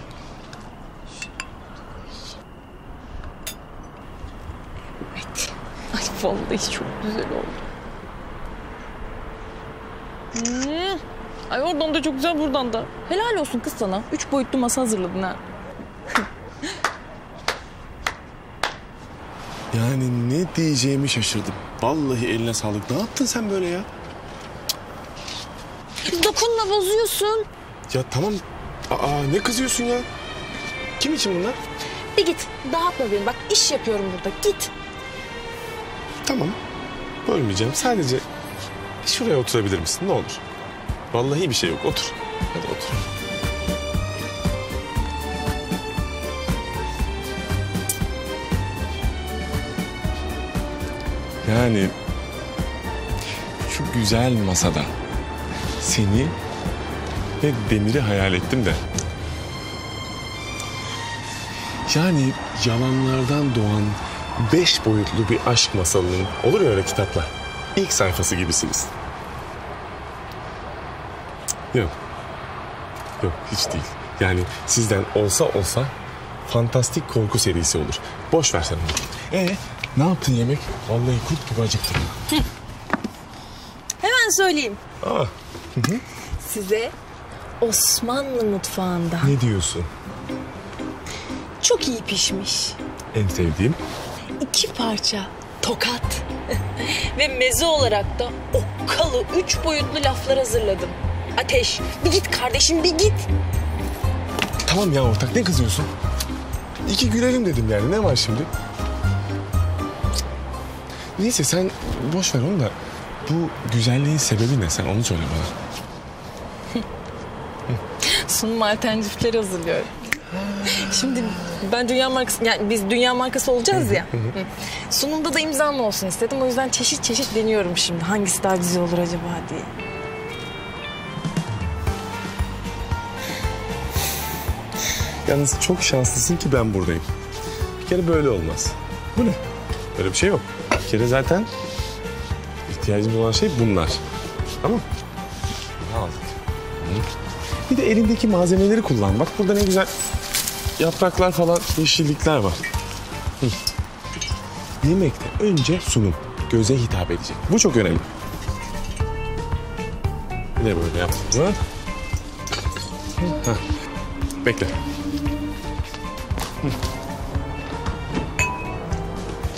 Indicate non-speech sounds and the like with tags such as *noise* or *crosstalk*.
Vallahi çok güzel oldu. Hmm. Ay oradan da çok güzel buradan da. Helal olsun kız sana. Üç boyutlu masa hazırladın ha. *laughs* Yani ne diyeceğimi şaşırdım. Vallahi eline sağlık. Ne yaptın sen böyle ya? Dokunma bozuyorsun. Ya tamam. Aa ne kızıyorsun ya? Kim için bunlar? Bir git. Dağıtma beni. Bak iş yapıyorum burada. Git. Tamam. Bölmeyeceğim. Sadece şuraya oturabilir misin? Ne olur. Vallahi bir şey yok. Otur. Hadi otur. Yani şu güzel masada seni ve Demir'i hayal ettim de. Yani yalanlardan doğan beş boyutlu bir aşk masalının olur ya öyle kitaplar. İlk sayfası gibisiniz. Yok. Yok hiç değil. Yani sizden olsa olsa fantastik korku serisi olur. Boş ver sen onu. Ee, ne yaptın yemek? Vallahi kurt gibi acıktım. Hemen söyleyeyim. Aa, Size Osmanlı mutfağında ne diyorsun? çok iyi pişmiş. En sevdiğim. İki parça tokat *laughs* ve meze olarak da okkalı üç boyutlu laflar hazırladım. Ateş bir git kardeşim bir git. Tamam ya ortak ne kızıyorsun? İki gülelim dedim yani ne var şimdi? Neyse sen boş ver onu da bu güzelliğin sebebi ne sen onu söyle bana. Sunum alternatifleri hazırlıyorum. Şimdi ben dünya markası, yani biz dünya markası olacağız ya. Sunumda da imzam olsun istedim. O yüzden çeşit çeşit deniyorum şimdi. Hangisi daha güzel olur acaba diye. Yalnız çok şanslısın ki ben buradayım. Bir kere böyle olmaz. Bu ne? Böyle bir şey yok. Bir kere zaten ihtiyacımız olan şey bunlar. Tamam Ne aldık? Bir de elindeki malzemeleri kullan. Bak burada ne güzel yapraklar falan, yeşillikler var. Hı. Yemekte önce sunum. Göze hitap edecek. Bu çok önemli. De böyle yaptım. Hah. Bekle. Hmm.